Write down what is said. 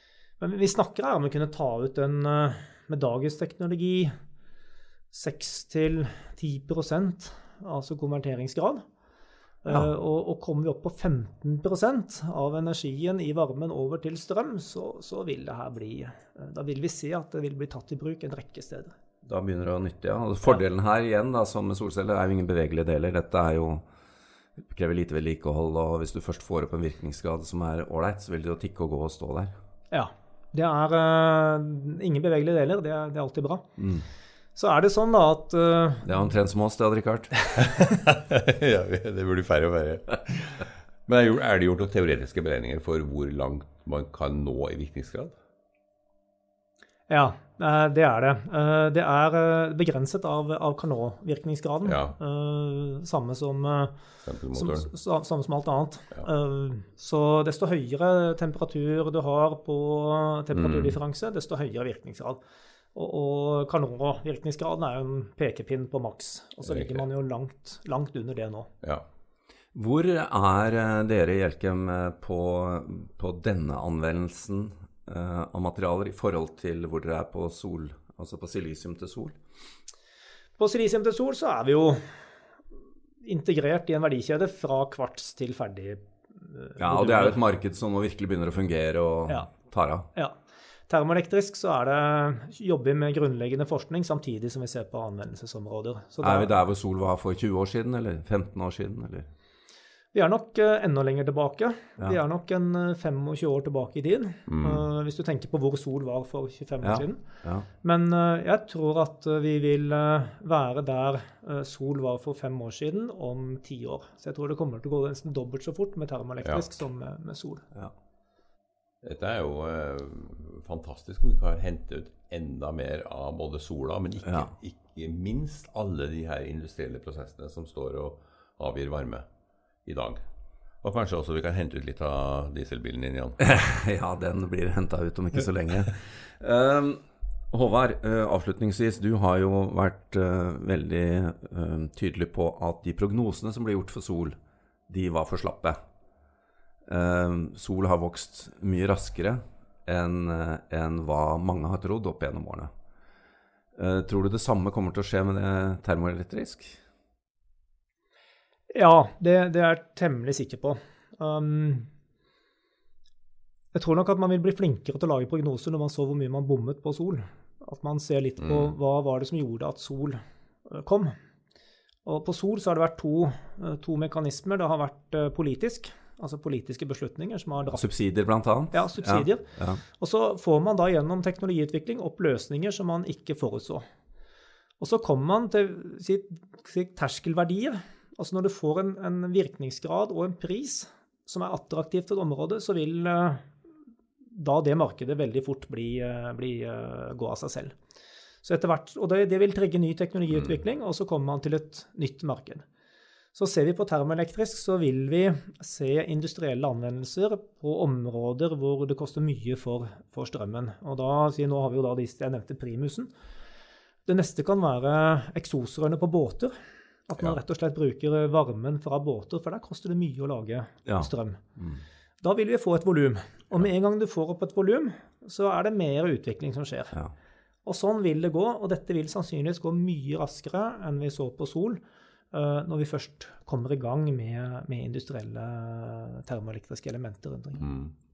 Men vi snakker her om å kunne ta ut en, eh, med dagens teknologi 6-10 altså konverteringsgrad. Ja. Eh, og, og kommer vi opp på 15 av energien i varmen over til strøm, så, så vil det her bli eh, Da vil vi se at det vil bli tatt i bruk en rekke steder. Da begynner det å nytte, ja. Og fordelen her igjen, da, som med solceller, er jo ingen bevegelige deler. Dette er jo krever lite vedlikehold, og hvis du først får opp en virkningsgrad som er ålreit, så vil det jo tikke og gå og stå der. Ja. Det er uh, ingen bevegelige deler. Det det er alltid bra. Mm. Så er det sånn da at uh, Det er omtrent som oss, det, Odd Rikard. ja, det burde færre og færre. Men er det gjort noen teoretiske beregninger for hvor langt man kan nå i virkningsgrad? Ja, eh, det er det. Eh, Det er begrenset av, av Carnot-virkningsgraden. Ja. Eh, Samme som, som, samme som alt annet. Ja. Eh, Så desto høyere temperatur du har på temperaturdifferanse, Mm. desto høyere virkningsgrad. Og, og Carnot-virkningsgraden er jo en pekepinn på maks, og så ligger man jo langt, langt under det nå. Ja. Hvor er eh, dere i Elkem eh, på, på denne anvendelsen eh, av materialer i forhold til hvor dere er på sol, altså på silisium til sol? På silisium til sol så er vi jo integrert i en verdikjede fra kvarts til ferdig. Ja, og det er jo et marked som nå virkelig begynner å fungere og Ja. tar av. Ja. Termoelektrisk så er det jobber med grunnleggende forskning samtidig som vi ser på anvendelsesområder. Så Er vi der hvor sol var for 20 år siden, eller 15 år siden, eller? Vi er nok uh, enda lenger tilbake. Ja. Vi er nok en uh, 25 år tilbake i tid. Mm. Uh, hvis du tenker på hvor sol var for 25 år ja. siden. Ja. Men jeg tror at vi vil være der sol var for fem år siden om ti år. Så jeg tror det kommer til å gå nesten dobbelt så fort med termoelektrisk som med, med sol. Dette er jo fantastisk om vi kan hente ut enda mer av både sola, men ikke, ikke minst alle de her industrielle prosessene som står og avgir varme i dag. Og kanskje også vi kan hente ut litt av dieselbilen din, Jan? ja, den blir henta ut om ikke så lenge. um, Håvard, uh, avslutningsvis. Du har jo vært uh, veldig uh, tydelig på at de prognosene som ble gjort for Sol, de var for slappe. Ehm, sol har vokst mye raskere enn en hva mange har trodd opp gjennom årene. tror du det samme kommer til å skje med det termoelektrisk? Ja, det, det, er jeg temmelig sikker på. Um, jeg tror nok at man vil bli flinkere til å lage prognoser når man så hvor mye man bommet på sol. At man ser litt på mm. hva var det som gjorde at sol eh, kom. Og på sol så har det vært to, eh, to mekanismer. Det har vært politisk, altså politiske beslutninger som har dratt Subsidier, blant annet? Ja, subsidier. Ja, ja. Og så får man da gjennom teknologiutvikling opp løsninger som man ikke forutså. Og så kommer man til sitt, sitt terskelverdier Altså når du får en, en, virkningsgrad og en pris som er attraktivt til et område, så vil uh, da det markedet veldig fort bli, uh, bli uh, gå av seg selv. Så etter hvert, og det, det vil trigge ny teknologiutvikling, og så kommer man til et nytt marked. Så ser vi på termoelektrisk, så vil vi se industrielle anvendelser på områder hvor det koster mye for, for strømmen. Og da, Nå har vi jo da de jeg nevnte primusen. Det neste kan være eksosrørene på båter. At man ja. rett og slett bruker varmen fra båter, for der koster det mye å lage ja. strøm. Mm. Da vil vi få et volum. Og med en gang du får opp et volum, så er det mer utvikling som skjer. Ja. Og sånn vil det gå, og dette vil sannsynligvis gå mye raskere enn vi så på Sol når vi først kommer i gang med, med industrielle termoelektriske elementer rundt omkring. Mm.